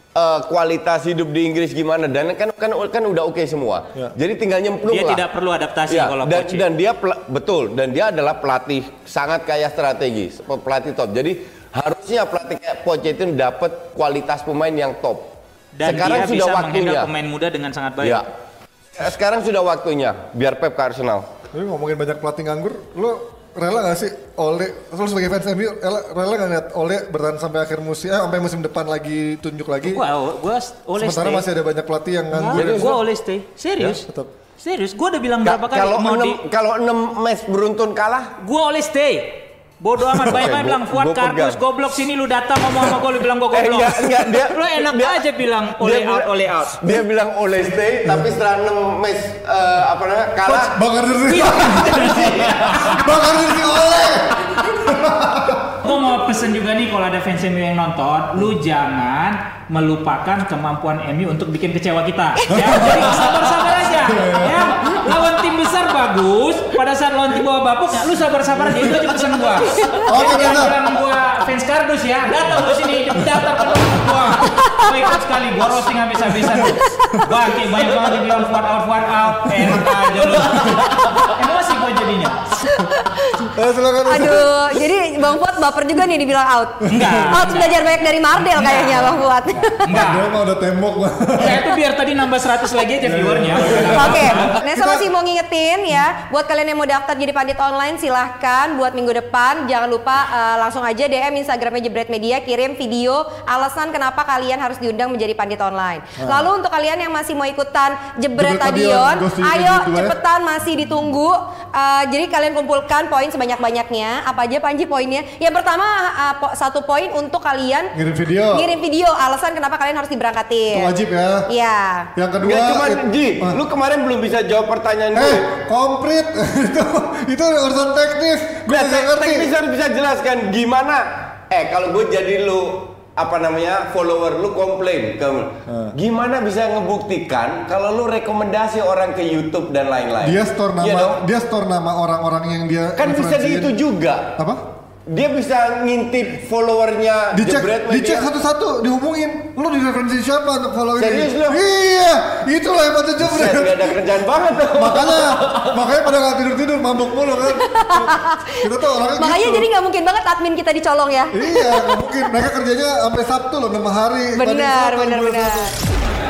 Eh, kualitas hidup di Inggris gimana dan kan kan kan udah oke semua. Ya. Jadi tinggal nyemplung Dia lah. tidak perlu adaptasi Ya, kalau dan, coach. ya. dan dia betul dan dia adalah pelatih sangat kaya strategi, pelatih top. Jadi harusnya pelatih kayak Pochettino dapat kualitas pemain yang top. Dan Sekarang dia sudah bisa waktunya. pemain muda dengan sangat baik. Ya. Sekarang sudah waktunya biar Pep ke Arsenal. Tapi ngomongin banyak pelatih nganggur, lo rela gak sih Ole, lo sebagai fans MU, rela, rela gak ngeliat Ole bertahan sampai akhir musim, eh, sampai musim depan lagi tunjuk lagi? Gua gua oleh Sementara stay. masih ada banyak pelatih yang nganggur. Yang gua oleh stay. Serius? Ya, tetap. Serius, gua udah bilang Ka- berapa kali kalau mau enam di kalau enam match beruntun kalah, gua oleh stay. Bodoh amat banyak Oke, banget bilang Fuad Kardus goblok sini lu datang ngomong sama gua lu bilang gua Eh, goblok. enggak, enggak, dia- lu enak dia- aja bilang dia oleh out oleh out. Dia bilang oleh stay, tapi setelah 6 match eh, apa namanya kalah. Bang Ardir sih. Iya. Bang Ardir sih Ole. Gue mau pesen juga nih kalau ada fans MU yang nonton, lu jangan melupakan kemampuan MU untuk bikin kecewa kita. Ya, jadi sabar-sabar aja. Ya, lawan tim besar bagus, pada saat lawan tim bawah bapuk, ya, lu sabar-sabar aja. Itu aja pesan gua. Jangan benar. bilang gua fans kardus ya, datang ke sini, daftar ke gua. Gua ikut sekali, gua roasting habis-habisan. Bangke, banyak banget yang bilang Fuad out, Fuad out. Enak aja lu. Emosi gua jadinya. Eh, silakan. Aduh, jadi Bang Fuad baper juga nih dibilang out. Enggak, Out enggak. belajar banyak dari Mardel kayaknya Bang Fuad. Enggak. Dia mah udah tembok Bang. Ya itu biar tadi nambah 100 lagi aja viewernya. Oke, Nesa masih mau ngingetin ya, buat kalian yang mau daftar jadi pandit online silahkan buat minggu depan jangan lupa eh, langsung aja DM Instagramnya Jebret Media kirim video alasan kenapa kalian harus diundang menjadi pandit online. Lalu untuk kalian yang masih mau ikutan Jebret Jebret City ayo cepetan masih ditunggu. Eh, jadi kalian kumpulkan poin sebanyak-banyaknya. Apa aja Panji poinnya? Yang pertama eh, po- satu poin untuk kalian Ngirim video. ngirim video alasan kenapa kalian harus diberangkatin. Itu wajib ya. Iya. Yang kedua Enggak cuma Ji, Ah. lu kemarin belum bisa jawab pertanyaan gue. Eh, komplit. itu itu urusan teknis. Gue Nah, tek- ngerti. teknis harus bisa jelaskan gimana. Eh, kalau gue jadi lu apa namanya follower lu komplain ke gimana bisa ngebuktikan kalau lu rekomendasi orang ke YouTube dan lain-lain? Dia store nama, Iya dong? dia store nama orang-orang yang dia kan bisa di itu juga. Apa? Dia bisa ngintip followernya Dicek, dicek satu-satu, dihubungin. Lu direferensi siapa untuk follow ini? Serius lu? Iya, itulah Set, jebret. nggak ada kerjaan banget tuh makanya, makanya pada nggak tidur tidur, mabuk mulu kan. Kita tuh orangnya Makanya gitu. jadi nggak mungkin banget admin kita dicolong ya. Iya, nggak mungkin. Mereka kerjanya sampai Sabtu loh, 6 hari. Benar, benar, benar.